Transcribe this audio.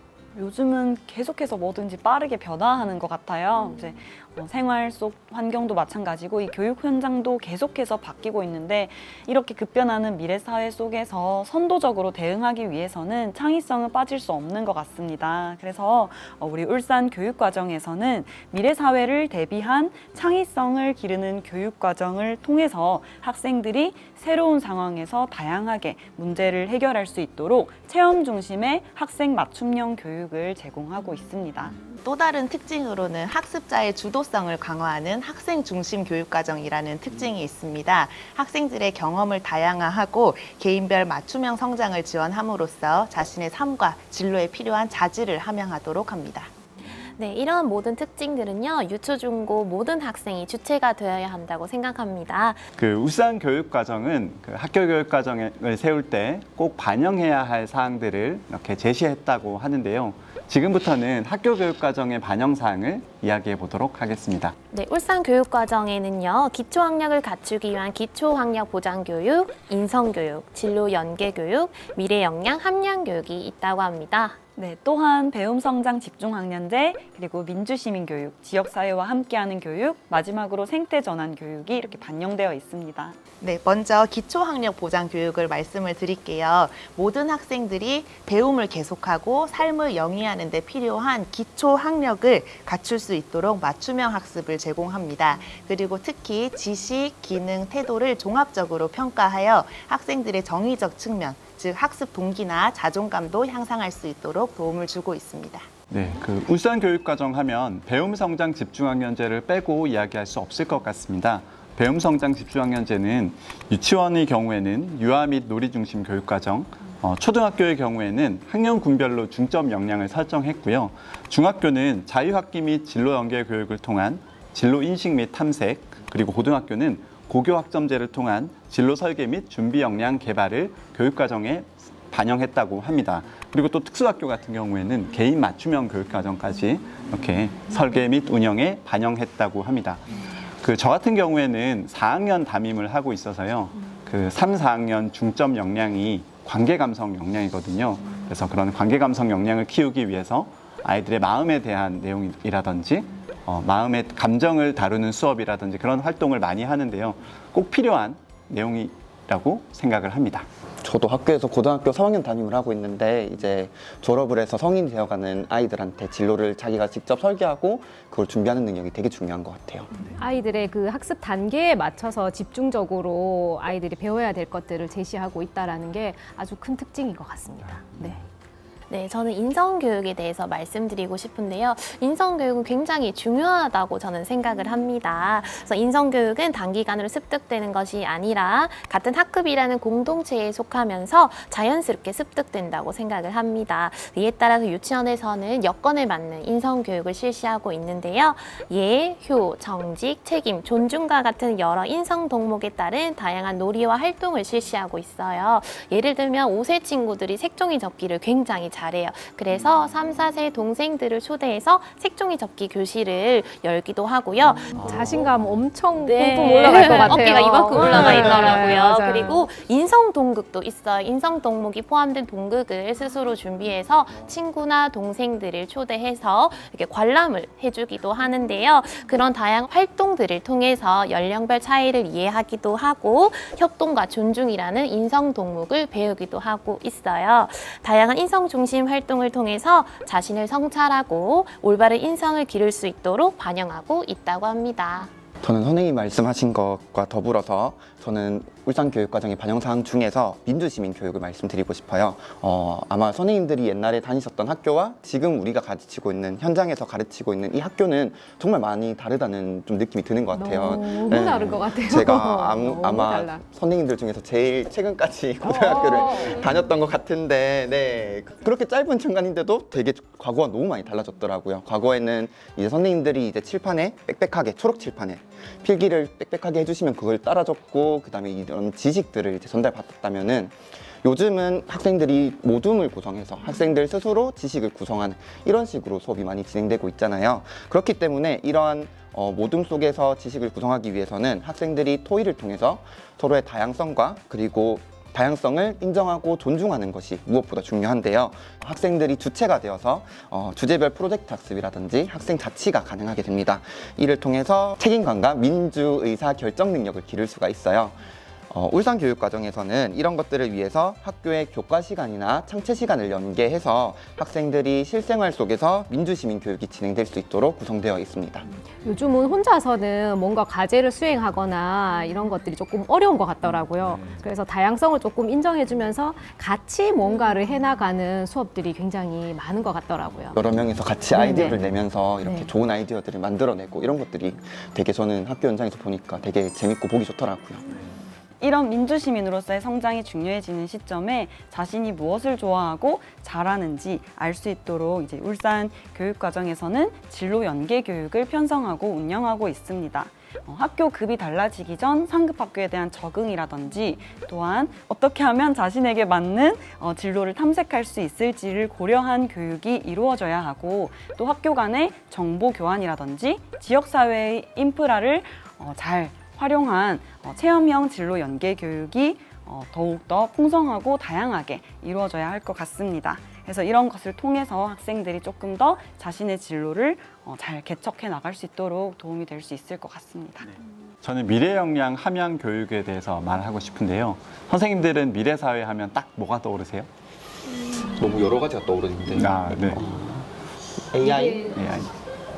요즘은 계속해서 뭐든지 빠르게 변화하는 것 같아요. 이제 어, 생활 속 환경도 마찬가지고 이 교육 현장도 계속해서 바뀌고 있는데 이렇게 급변하는 미래 사회 속에서 선도적으로 대응하기 위해서는 창의성은 빠질 수 없는 것 같습니다. 그래서 어, 우리 울산 교육 과정에서는 미래 사회를 대비한 창의성을 기르는 교육 과정을 통해서 학생들이 새로운 상황에서 다양하게 문제를 해결할 수 있도록 체험 중심의 학생 맞춤형 교육을 제공하고 있습니다. 또 다른 특징으로는 학습자의 주도성을 강화하는 학생 중심 교육 과정이라는 특징이 있습니다. 학생들의 경험을 다양화하고 개인별 맞춤형 성장을 지원함으로써 자신의 삶과 진로에 필요한 자질을 함양하도록 합니다. 네, 이런 모든 특징들은요, 유초, 중고 모든 학생이 주체가 되어야 한다고 생각합니다. 그 울산 교육 과정은 그 학교 교육 과정을 세울 때 꼭 반영해야 할 사항들을 이렇게 제시했다고 하는데요. 지금부터는 학교 교육 과정의 반영 사항을 이야기해 보도록 하겠습니다. 네, 울산 교육 과정에는요, 기초 학력을 갖추기 위한 기초 학력 보장 교육, 인성 교육, 진로 연계 교육, 미래 역량 함량 교육이 있다고 합니다. 네, 또한 배움 성장 집중 학년제, 그리고 민주 시민 교육, 지역 사회와 함께하는 교육, 마지막으로 생태 전환 교육이 이렇게 반영되어 있습니다. 네, 먼저 기초 학력 보장 교육을 말씀을 드릴게요. 모든 학생들이 배움을 계속하고 삶을 영위하는 데 필요한 기초 학력을 갖출 수 있도록 맞춤형 학습을 제공합니다. 그리고 특히 지식, 기능, 태도를 종합적으로 평가하여 학생들의 정의적 측면, 즉 학습 동기나 자존감도 향상할 수 있도록 도움을 주고 있습니다. 네, 그 울산 교육과정 하면 배움 성장 집중학년제를 빼고 이야기할 수 없을 것 같습니다. 배움 성장 집중학년제는 유치원의 경우에는 유아 및 놀이 중심 교육과정, 어, 초등학교의 경우에는 학년 군별로 중점 역량을 설정했고요. 중학교는 자유학기 및 진로 연계 교육을 통한 진로 인식 및 탐색, 그리고 고등학교는 고교 학점제를 통한 진로 설계 및 준비 역량 개발을 교육 과정에 반영했다고 합니다. 그리고 또 특수학교 같은 경우에는 개인 맞춤형 교육 과정까지 이렇게 설계 및 운영에 반영했다고 합니다. 그 저 같은 경우에는 4학년 담임을 하고 있어서요. 그 3, 4학년 중점 역량이 관계 감성 역량이거든요. 그래서 그런 관계 감성 역량을 키우기 위해서 아이들의 마음에 대한 내용이라든지 어, 마음의 감정을 다루는 수업이라든지 그런 활동을 많이 하는데요. 꼭 필요한 내용이라고 생각을 합니다. 저도 학교에서 고등학교 3학년 담임을 하고 있는데 이제 졸업을 해서 성인이 되어가는 아이들한테 진로를 자기가 직접 설계하고 그걸 준비하는 능력이 되게 중요한 것 같아요. 아이들의 그 학습 단계에 맞춰서 집중적으로 아이들이 배워야 될 것들을 제시하고 있다라는 게 아주 큰 특징인 것 같습니다. 네. 네, 저는 인성교육에 대해서 말씀드리고 싶은데요. 인성교육은 굉장히 중요하다고 저는 생각을 합니다. 그래서 인성교육은 단기간으로 습득되는 것이 아니라 같은 학급이라는 공동체에 속하면서 자연스럽게 습득된다고 생각을 합니다. 이에 따라서 유치원에서는 여건에 맞는 인성교육을 실시하고 있는데요. 예, 효, 정직, 책임, 존중과 같은 여러 인성 덕목에 따른 다양한 놀이와 활동을 실시하고 있어요. 예를 들면 5세 친구들이 색종이 접기를 굉장히 잘 해요. 그래서 3, 4세 동생들을 초대해서 색종이 접기 교실을 열기도 하고요. 자신감 엄청 네. 뿜뿜 올라갈 것 같아요. 어깨가 이만큼 올라가 네, 있더라고요. 맞아요. 그리고 인성 동극도 있어요. 인성 동목이 포함된 동극을 스스로 준비해서 친구나 동생들을 초대해서 이렇게 관람을 해주기도 하는데요. 그런 다양한 활동들을 통해서 연령별 차이를 이해하기도 하고 협동과 존중이라는 인성 동목을 배우기도 하고 있어요. 다양한 인성 중심 활동을 통해서 자신을 성찰하고 올바른 인성을 기를 수 있도록 반영하고 있다고 합니다. 저는 선생님이 말씀하신 것과 더불어서 저는 울산교육과정의 반영사항 중에서 민주시민 교육을 말씀드리고 싶어요. 어, 아마 선생님들이 옛날에 다니셨던 학교와 지금 우리가 가르치고 있는 현장에서 가르치고 있는 이 학교는 정말 많이 다르다는 좀 느낌이 드는 것 같아요. 너무 네. 다른 것 같아요. 제가 아무, 아마 달라. 선생님들 중에서 제일 최근까지 고등학교를 어. 다녔던 것 같은데, 네. 그렇게 짧은 시간인데도 되게 과거와 너무 많이 달라졌더라고요. 과거에는 이제 선생님들이 이제 칠판에 빽빽하게, 초록 칠판에 필기를 빽빽하게 해주시면 그걸 따라 적고, 그 다음에 이런 지식들을 이제 전달받았다면은 요즘은 학생들이 모둠을 구성해서 학생들 스스로 지식을 구성하는 이런 식으로 수업이 많이 진행되고 있잖아요. 그렇기 때문에 이러한 어, 모둠 속에서 지식을 구성하기 위해서는 학생들이 토의를 통해서 서로의 다양성과 그리고 다양성을 인정하고 존중하는 것이 무엇보다 중요한데요. 학생들이 주체가 되어서 어, 주제별 프로젝트 학습이라든지 학생 자치가 가능하게 됩니다. 이를 통해서 책임감과 민주의사 결정 능력을 기를 수가 있어요. 어, 울산 교육 과정에서는 이런 것들을 위해서 학교의 교과 시간이나 창체 시간을 연계해서 학생들이 실생활 속에서 민주시민 교육이 진행될 수 있도록 구성되어 있습니다. 요즘은 혼자서는 뭔가 과제를 수행하거나 이런 것들이 조금 어려운 것 같더라고요. 그래서 다양성을 조금 인정해주면서 같이 뭔가를 해나가는 수업들이 굉장히 많은 것 같더라고요. 여러 명이서 같이 네, 아이디어를 네. 내면서 이렇게 네. 좋은 아이디어들을 만들어내고 이런 것들이 되게 저는 학교 현장에서 보니까 되게 재밌고 보기 좋더라고요. 이런 민주시민으로서의 성장이 중요해지는 시점에 자신이 무엇을 좋아하고 잘하는지 알 수 있도록 이제 울산 교육과정에서는 진로 연계 교육을 편성하고 운영하고 있습니다. 어, 학교 급이 달라지기 전 상급 학교에 대한 적응이라든지 또한 어떻게 하면 자신에게 맞는 어, 진로를 탐색할 수 있을지를 고려한 교육이 이루어져야 하고 또 학교 간의 정보 교환이라든지 지역사회의 인프라를 어, 잘 활용한 어, 체험형 진로 연계 교육이 어, 더욱더 풍성하고 다양하게 이루어져야 할 것 같습니다. 그래서 이런 것을 통해서 학생들이 조금 더 자신의 진로를 어, 잘 개척해 나갈 수 있도록 도움이 될 수 있을 것 같습니다. 저는 미래 역량 함양 교육에 대해서 말하고 싶은데요. 선생님들은 미래 사회 하면 딱 뭐가 떠오르세요? 너무 여러 가지가 떠오르는데 아, 네. AI AI.